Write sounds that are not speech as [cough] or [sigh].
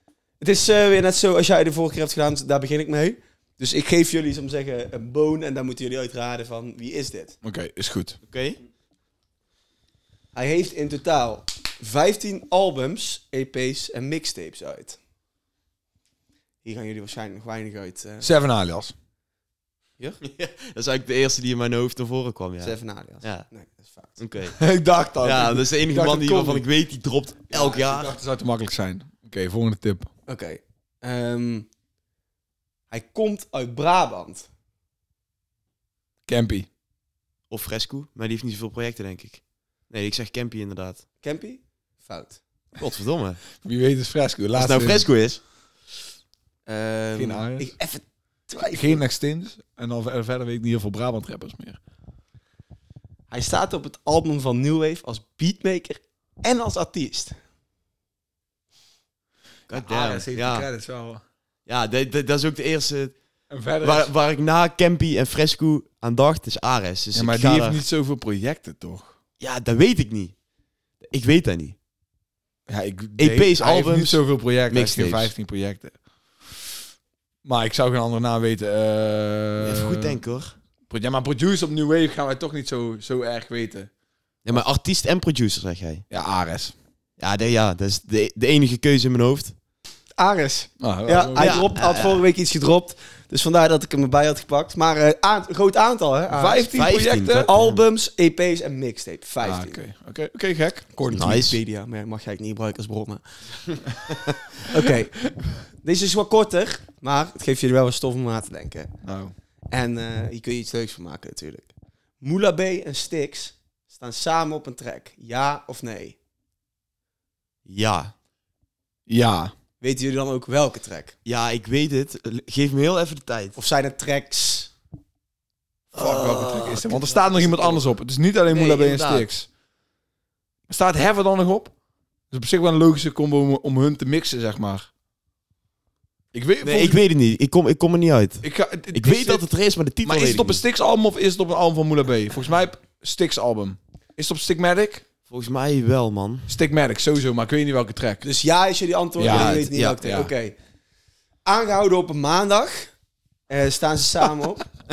Het is eh, weer net zo als jij de vorige keer hebt gedaan. Daar begin ik mee. Dus ik geef jullie, zal ik maar zeggen, een boon. En dan moeten jullie uitraden van wie is dit. Oké, is goed. Oké. Hij heeft in totaal 15 albums, EP's en mixtapes uit. Hier gaan jullie waarschijnlijk nog weinig uit. eh Seven Alias. [laughs] Dat is eigenlijk de eerste die in mijn hoofd naar voren kwam, ja. Seven alias. Ja. Nee, dat is fout. Oké. [laughs] ik dacht al. Ja, dat is de Ik enige dacht, man dat die, kon waarvan niet. ik weet, die dropt elk Ik dacht, jaar. het zou te makkelijk zijn. Oké, volgende tip. Oké. Ehm, hij komt uit Brabant. Campy. Of Fresco, maar die heeft niet zoveel projecten, denk ik. Nee, ik zeg Campy inderdaad. Campy? Fout. Godverdomme. Wie weet is Fresco. Als het Laatste nou Fresco is. Ehm, Geen Arias. Ik even twijfel. Geen extins. En dan ver- verder weet ik niet heel veel Brabant rappers meer. Hij staat op het album van New Wave als beatmaker en als artiest. God Ah, Ah, damn. Ja, credits wel. ja dat- dat dat is ook de eerste... En verder is- Waar, waar ik na Campy en Fresco aan dacht, is Ares. Dus Ja, ik maar ga die heeft daar- niet zoveel projecten, toch? Ja, dat weet ik niet. Ik weet dat niet. Ja, ik EP's, hij heeft albums, niet zoveel projecten. Hij heeft geen mixtapes. 15 projecten. Maar ik zou geen andere naam weten. Eh, Even goed denken hoor. pro- Ja, maar produce op New Wave gaan wij toch niet zo, zo erg weten. Ja, maar artiest en producer zeg jij. Ja, Ares. Ja, de- ja dat is de, de enige keuze in mijn hoofd. Ares. Nou, Ja, eh, hij ja, dropt, ja, had ja. vorige week iets gedropt. Dus vandaar dat ik hem erbij had gepakt. Maar eh, aan- een groot aantal, hè? Ares. 15, 15, projecten? dat- Albums, EP's en mixtape. 15. Ah, Oké, oké, oké, gek. According to Nice. Wikipedia. Maar ja, mag jij niet gebruiken als bron, maar... [laughs] Oké. Deze is dus wat korter, maar het geeft jullie wel wat stof om na te denken. Nou, En eh, hier kun je iets leuks van maken natuurlijk. Moula B en Stix staan samen op een track. Ja of nee? Ja. ja. Weten jullie dan ook welke track? Ja, ik weet het. Geef me heel even de tijd. Of zijn het tracks? Fuck, welke track is dit? Want er staat nog iemand anders op. Het is niet alleen Moela B en inderdaad. Stix. Er staat Heaven dan nog op? Dus op zich wel een logische combo om, om hun te mixen, zeg maar. Ik weet, Nee, ik weet het niet. Ik kom, ik kom er niet uit. ik, ga, Ik weet dat het er is, maar de titel Maar is weet het op ik een niet. Stix album of is het op een album van Moula B? Volgens mij op Stix album. Is het op Stigmatic? Volgens mij wel, man. Stigmatic sowieso, maar ik weet niet welke track. Dus ja is jullie antwoord. Ja, Ja, het- weet niet ja, welke track. ja. Oké. Aangehouden op een maandag. eh, staan ze samen [laughs] op.